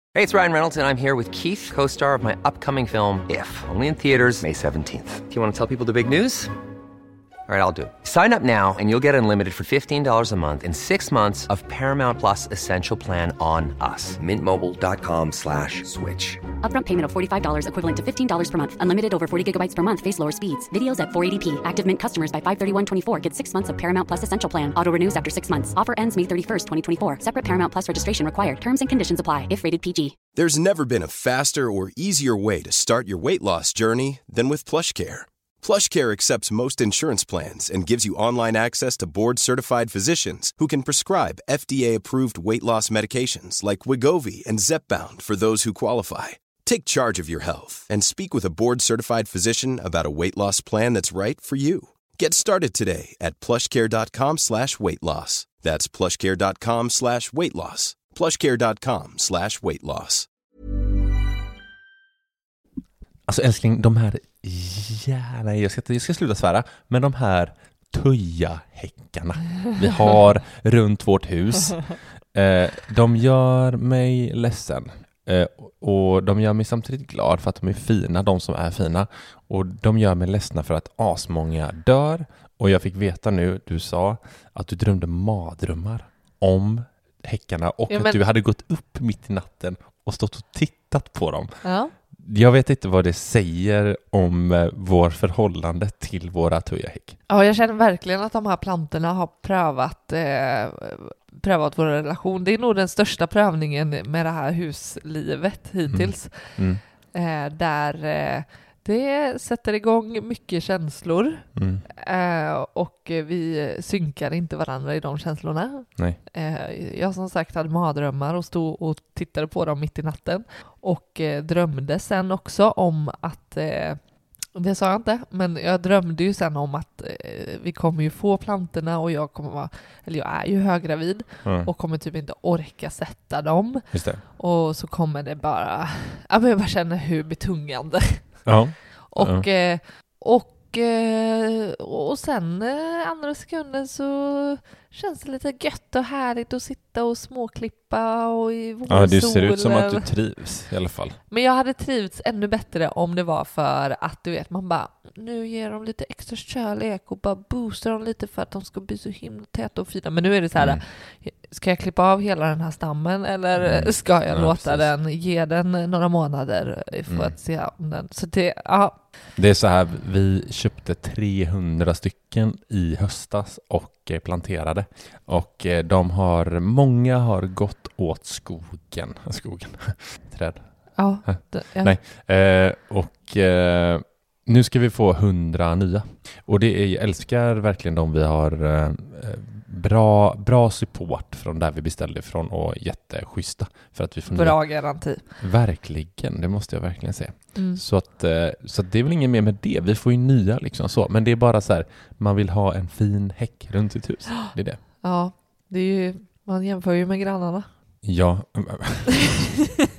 Hey, it's Ryan Reynolds, and I'm here with Keith, co star of my upcoming film, If, only in theaters, May 17th. Do you want to tell people the big news? All right, I'll do it. Sign up now and you'll get unlimited for $15 a month in six months of Paramount Plus Essential Plan on us. Mintmobile.com slash switch. Upfront payment of $45 equivalent to $15 per month. Unlimited over 40 gigabytes per month. Face lower speeds. Videos at 480p. Active Mint customers by 531.24 get six months of Paramount Plus Essential Plan. Auto renews after six months. Offer ends May 31st, 2024. Separate Paramount Plus registration required. Terms and conditions apply if rated PG. There's never been a faster or easier way to start your weight loss journey than with PlushCare. PlushCare accepts most insurance plans and gives you online access to board-certified physicians who can prescribe FDA-approved weight loss medications like Wigovi and Zepbound for those who qualify. Take charge of your health and speak with a board-certified physician about a weight loss plan that's right for you. Get started today at plushcare.com slash weight loss. That's plushcare.com slash weight loss. plushcare.com slash weight loss. Jävla, jag ska, jag ska sluta svära, men de här tujahäckarna vi har runt vårt hus, eh, de gör mig ledsen. Eh, och de gör mig samtidigt glad för att de är fina, de som är fina. Och de gör mig ledsna för att asmånga dör. Och jag fick veta nu, du sa att du drömde mardrömmar om häckarna och Ja, att men- du hade gått upp mitt i natten och stått och tittat på dem. Ja. Jag vet inte vad det säger om eh, vår förhållande till våra tujahäck. ja, jag känner verkligen att de här plantorna har prövat, eh, prövat vår relation. Det är nog den största prövningen med det här huslivet hittills. Mm. Eh, där eh, det sätter igång mycket känslor Mm. eh, och vi synkar inte varandra i de känslorna. Eh, jag som sagt hade mardrömmar och stod och tittade på dem mitt i natten och eh, drömde sen också om att eh, det sa jag inte, men jag drömde ju sen om att eh, vi kommer ju få plantorna och jag kommer vara, eller jag är ju höggravid Ja, och kommer typ inte orka sätta dem just det. och så kommer det bara, ja men jag bara känner hur betungande. Ja. Och, eh, och, eh, och sen eh, andra sekunden så känns det lite gött och härligt att sitta och småklippa och i vårsolen. ja, det ser ut som att du trivs i alla fall. Men jag hade trivts ännu bättre om det var för att du vet, man bara nu ger dem lite extra kärlek och bara boostar dem lite för att de ska bli så himla täta och fina. Men nu är det så här, Mm. ska jag klippa av hela den här stammen eller Mm. ska jag Ja, låta precis. den, ge den några månader för Mm. att se om den. Så det, ja, Det är så här, vi köpte 300 stycken i höstas och eh, planterade. Och eh, de har, många har gått åt skogen. Skogen? Träd. ja, det, ja. nej. Eh, och eh, nu ska vi få 100 nya. Och det är, älskar verkligen de vi har eh, bra, bra support från där vi beställde ifrån och jätteschyssta. För att vi får nya. Bra garanti. Verkligen, det måste jag verkligen säga. Mm. Så, att, eh, så att det är väl inget mer med det. Vi får ju nya liksom så. Men det är bara så här, man vill ha en fin häck runt sitt hus. Det är det. Ja, det är ju, man jämför ju med grannarna. Ja,